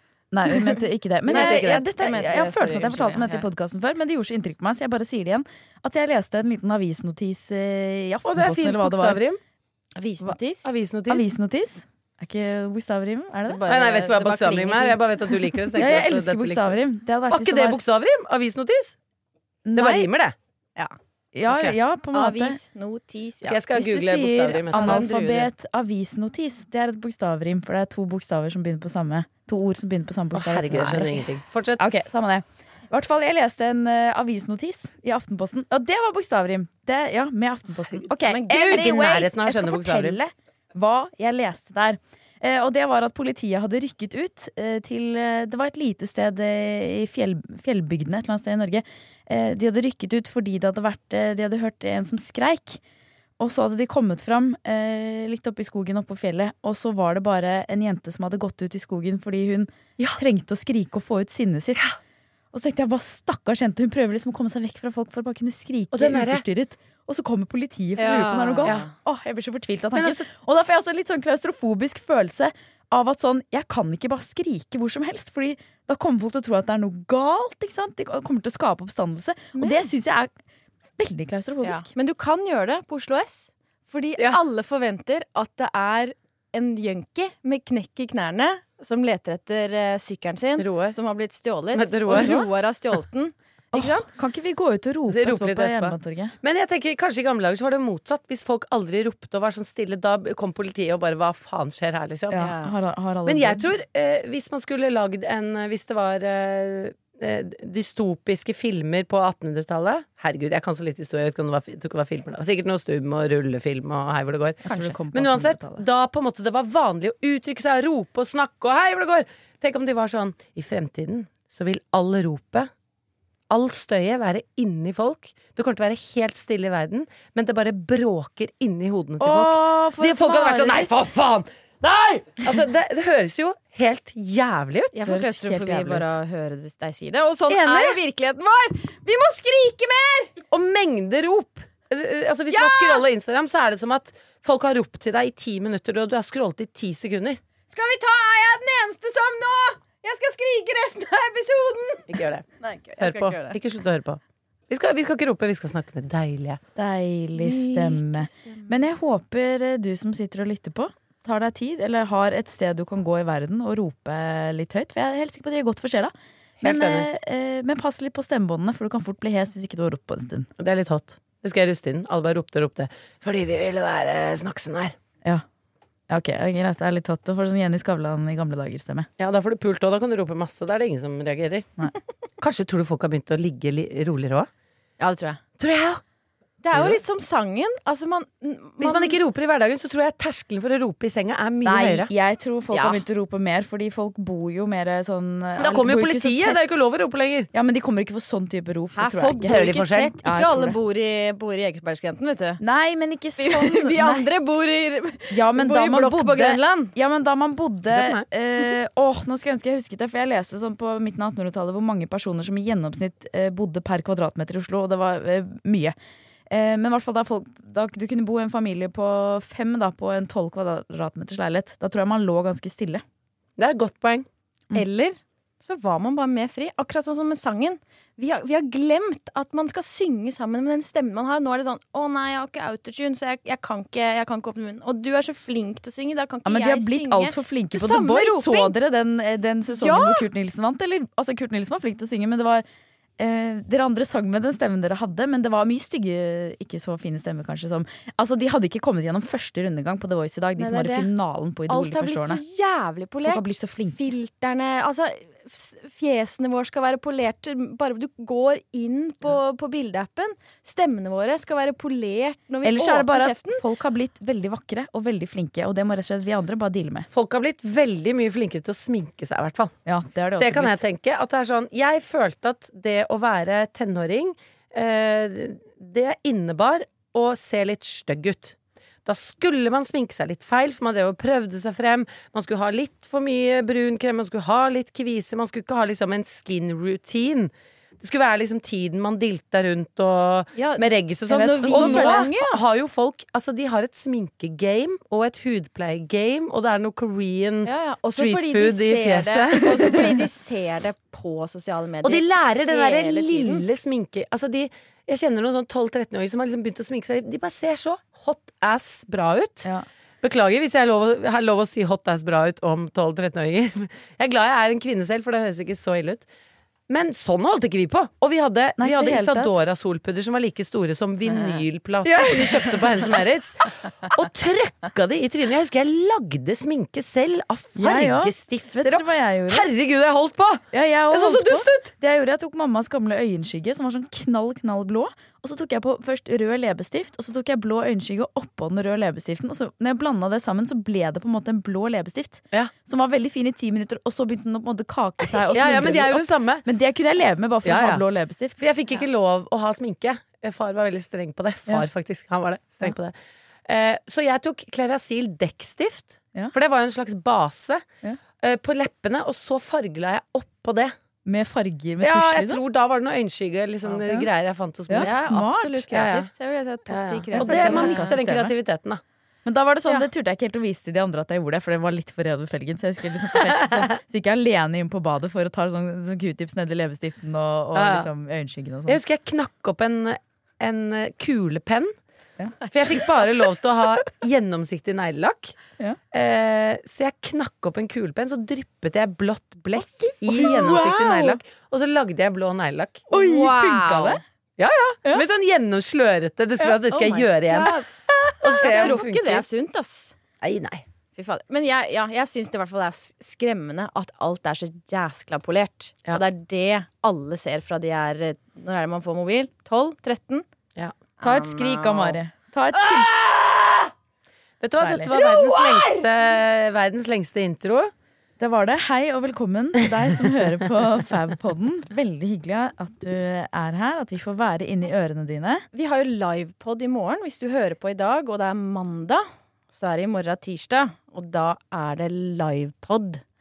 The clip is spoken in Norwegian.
Nei, vi mente ikke det. Men Nei, jeg, jeg, dette, Jeg jeg, har følt følelsen at jeg har fortalt om dette i podkasten før, men det gjorde så inntrykk på meg, så jeg bare sier det igjen. At jeg leste en liten avisnotis eh, i er Aftenposten, eller hva det var. Avisnotis. Avisnotis. Avisnotis? Er ikke bokstavrim? Er det det? bare- Nei, jeg vet ikke hva bokstavrim er. Jeg bare vet at du liker det. Ja, jeg elsker du. bokstavrim. Det hadde vært Var ikke det det var- bokstavrim? Avisnotis? Det bare rimer, det. Ja. Ja, okay. ja, på en måte. Avisnotis. ja. Okay, jeg skal Hvis du google sier analfabet, avisnotis, det er et bokstavrim, for det er to bokstaver som begynner på samme To ord som begynner på samme Å, bokstav. herregud, jeg skjønner ingenting. Fortsett. Ok, samme det. I hvert fall, jeg leste en uh, avisnotis i Aftenposten, og det var bokstavrim. Det, ja, med Aftenposten. Ok, Men Gud, i nærheten av å jeg skal skjønne bokstavrim. fortelle hva jeg leste der. Eh, og det var at politiet hadde rykket ut eh, til eh, Det var et lite sted i fjell, fjellbygdene et eller annet sted i Norge. De hadde rykket ut fordi det hadde vært, de hadde hørt en som skreik. Og så hadde de kommet fram eh, litt oppe i skogen oppe på fjellet, og så var det bare en jente som hadde gått ut i skogen fordi hun trengte å skrike og få ut sinnet sitt. Og så tenkte jeg, hva stakkars jente, hun prøver liksom å komme seg vekk fra folk for å bare kunne skrike Og uforstyrret. Og så kommer politiet for å lure på om det er noe galt. ja. Åh, jeg blir så fortvilt av tanken. altså- og da får jeg også litt sånn klaustrofobisk følelse av at sånn, jeg kan ikke bare skrike hvor som helst, fordi da kommer folk til å tro at det er noe galt, ikke sant? De kommer til å skape oppstandelse. Og det syns jeg er veldig Ja. klaustrofobisk. Men du kan gjøre det på Oslo S. Fordi Ja. alle forventer at det er en junkie med knekk i knærne som leter etter uh, sykkelen sin, Roar. som har blitt stjålet. Men Roar- Og Roar har stjålet den. Ikke sant? Kan ikke vi gå ut og rope etterpå på. Jernbanetorget? Men jeg tenker kanskje i gamle dager så var det motsatt. Hvis folk aldri ropte og var sånn stille, da kom politiet og bare hva faen skjer her, liksom. Ja, har, har alle Men jeg tror eh, hvis man skulle lagd en Hvis det var eh, eh, dystopiske filmer på 1800-tallet Herregud, jeg kan så litt historie. Jeg vet ikke om det var, det var filmer da. Sikkert noe stum og rullefilm og hei hvor det går. Det Men uansett, da på en måte det var vanlig å uttrykke seg og rope og snakke og hei hvor det går. Tenk om de var sånn I fremtiden så vil all ropet, all støyet, være inni folk. Det kommer til å være helt stille i verden, men det bare bråker inni hodene til folk. Åh, for De folk hadde vært sånn Nei, for faen! Nei! Altså, det, det høres jo helt jævlig ut. Jeg får helt klaustrofobi bare av å høre deg si det. Og sånn Enig. er jo virkeligheten vår! Vi må skrike mer! Og mengder rop. Eh, eh, Altså, hvis man scroller Instagram, så er det som at folk har ropt til deg i ti minutter, og du har scrollet i ti sekunder. Skal vi ta Er jeg den eneste som nå? Jeg skal skrike resten av episoden! Ikke gjør det. Nei, ikke, Hør på. ikke. Ikke slutt å høre på. Vi skal, vi skal ikke rope, vi skal snakke med deilige. Deilig stemme. Men jeg håper eh, du som sitter og lytter på, tar deg tid, eller har et sted du kan gå i verden og rope litt høyt. For jeg er helt sikker på at det gjør godt for sjela. Men, eh, eh, men pass litt på stemmebåndene, for du kan fort bli hes hvis ikke du har ropt på en stund. Det er litt hot. Husker jeg. Alle bare ropte og ropte. Fordi vi ville være snaksen her. Ja. Ja, ok, greit. Det er litt hot. Du får sånn Jenny Skavlan i gamle dager-stemme. Ja, da får du pult òg. Da kan du rope masse. Da er det ingen som reagerer. Nei. Kanskje tror du folk har begynt å ligge li roligere òg? Ja, det tror jeg. Tror jeg òg. Det er jo litt som sangen. Altså, man, Hvis man ikke roper i hverdagen, så tror jeg terskelen for å rope i senga er mye Nei, høyere. jeg tror folk Ja. har begynt å rope mer, fordi folk bor jo mer sånn Da kommer jo ikke politiet! Det er jo ikke lov å rope lenger. Ja, men de kommer ikke for sånn type rop. tror folk jeg bor ikke. Ikke tett. Ja, Ikke tror alle bor i, bor i Ekebergskrenten, vet du. Nei, men ikke sånn. vi vi andre bor i, Ja, men bor da i man blokk på Grønland. Ja, men da man bodde eh, Åh, nå skulle jeg ønske jeg husket det, for jeg leste sånn på midten av 1800-tallet hvor mange personer som i gjennomsnitt eh, bodde per kvadratmeter i Oslo, og det var eh, mye. Eh, men i hvert fall da, folk, da du kunne bo i en familie på fem da, på en tolv kvadratmeters leilighet. Da tror jeg man lå ganske stille. Det er et godt poeng. Mm. Eller så var man bare mer fri. Akkurat sånn som med sangen. Vi har, vi har glemt at man skal synge sammen med den stemmen man har. Nå er det sånn 'Å nei, jeg har ikke autotune, så jeg, jeg, kan ikke, jeg kan ikke åpne munnen'. Og du er så flink til å synge, da kan ikke Ja, men de har blitt synge. altfor flinke på det. Voice. Så dere den, eh, den sesongen Ja! hvor Kurt Nilsen vant? Eller, altså, Kurt Nilsen var flink til å synge, men det var eh, Dere andre sang med den stemmen dere hadde, men det var mye stygge, ikke så fine stemmer, kanskje, som Altså, de hadde ikke kommet gjennom første rundegang på The Voice i dag, de Nei, som var det i finalen på Idol Alt de har første blitt årene. så jævlig har polert. blitt så flinke. Filterne Altså, fjesene våre skal være polerte. Bare du går inn på, på bildeappen. Stemmene våre skal være polert når vi Ellers er det åpner bare at kjeften. folk har blitt veldig vakre og veldig flinke, og det må rett og slett vi andre bare deale med. Folk har blitt veldig mye flinkere til å sminke seg, i hvert fall. Ja, det er det også Det kan jeg tenke. At det er sånn Jeg følte at det å være tenåring, eh, det innebar å se litt stygg ut. Da skulle man sminke seg litt feil, for man drev og prøvde seg frem. Man skulle ha litt for mye brun krem, man skulle ha litt kvise, man skulle ikke ha liksom en skin routine. Det skulle være liksom tiden man dilta rundt og Ja, med reggis og sånn. Og nå unge, har jo folk Altså, de har et sminkegame og et hudpleiegame, og det er noe Korean Ja, ja. Street food i fjeset. det, også fordi de ser det på sosiale medier. Og de lærer det derre lille sminke Altså de Jeg kjenner noen sånn 12-13-åringer som har liksom begynt å sminke seg. De bare ser så hot ass bra ut. Ja. Beklager hvis jeg har lov, har lov å si hot ass bra ut om 12-13-åringer. Jeg er glad jeg er en kvinne selv, for det høres ikke så ille ut. Men sånn holdt ikke vi på. Og vi hadde, Nei, vi hadde. Isadora-solpudder som var like store som vinylplater som vi kjøpte på Hennes Maurits. Og trøkka det i trynet. Jeg husker jeg lagde sminke selv av Jeg fargestifter. og- hva jeg gjorde? Herregud, jeg holdt på! Ja, jeg Jeg så så dust ut! Det jeg gjorde, jeg tok mammas gamle øyenskygge, som var sånn knall, knall blå. Og så tok jeg på først rød leppestift, og så tok jeg blå øyenskygge oppå den røde leppestiften. Og så når jeg blanda det sammen, så ble det på en måte en blå leppestift. Ja. Som var veldig fin i ti minutter, og så begynte den å på en måte kake seg. Ja, ja, men de er jo det samme. men det kunne jeg leve med, bare for Ja, å ha blå leppestift. For jeg fikk ikke lov å ha sminke. Far var veldig streng på det. Far, faktisk. Han var det. Streng på det. Eh, så jeg tok Klerasil dekkstift, Ja. for det var jo en slags base, eh, på leppene, og så fargela jeg oppå det. Med farger, med Ja, tusj, jeg liksom. tror da var det noe øyenskygge, liksom, Ja. greier jeg fant hos Ja. meg. Det absolutt Ja, ja. kreativt. Jeg si Ja, ja. kreativt. Og det, man mister den kreativiteten, da. Men da var det sånn, Ja. det turte jeg ikke helt å vise til de andre at jeg gjorde det, for det var litt for redd ved felgen. Så jeg husker liksom på fest, så, så gikk jeg alene inn på badet for å ta sånn, sånn q-tips nedi leppestiften og, og Ja, ja. liksom øyenskyggen og Jeg sånn. husker jeg knakk opp en, en kulepenn. Ja. For jeg fikk bare lov til å ha gjennomsiktig neglelakk. Ja. Eh, så jeg knakk opp en kulepenn, så dryppet jeg blått blekk i gjennomsiktig Wow! neglelakk. Og så lagde jeg blå neglelakk. Oi, Wow. funka det? Ja, ja. Ja. Med sånn gjennomslørete. Det, skal- det skal Oh jeg gjøre igjen. Jeg tror ikke det er sunt, ass. Nei, nei. Men jeg, ja, jeg syns det i er skremmende at alt er så jæskla polert. Ja. Og det er det alle ser fra de er eh, Når er det man får mobil? 12? 13? Ta et skrik av Mari. Ta et skrik. Vet du hva, dette var verdens lengste, verdens lengste intro. Det var det. Hei og velkommen til deg som hører på Fabpodden. Veldig hyggelig at du er her, at vi får være inni ørene dine. Vi har jo livepod i morgen hvis du hører på i dag, og det er mandag. Så er det i morgen tirsdag, og da er det livepod.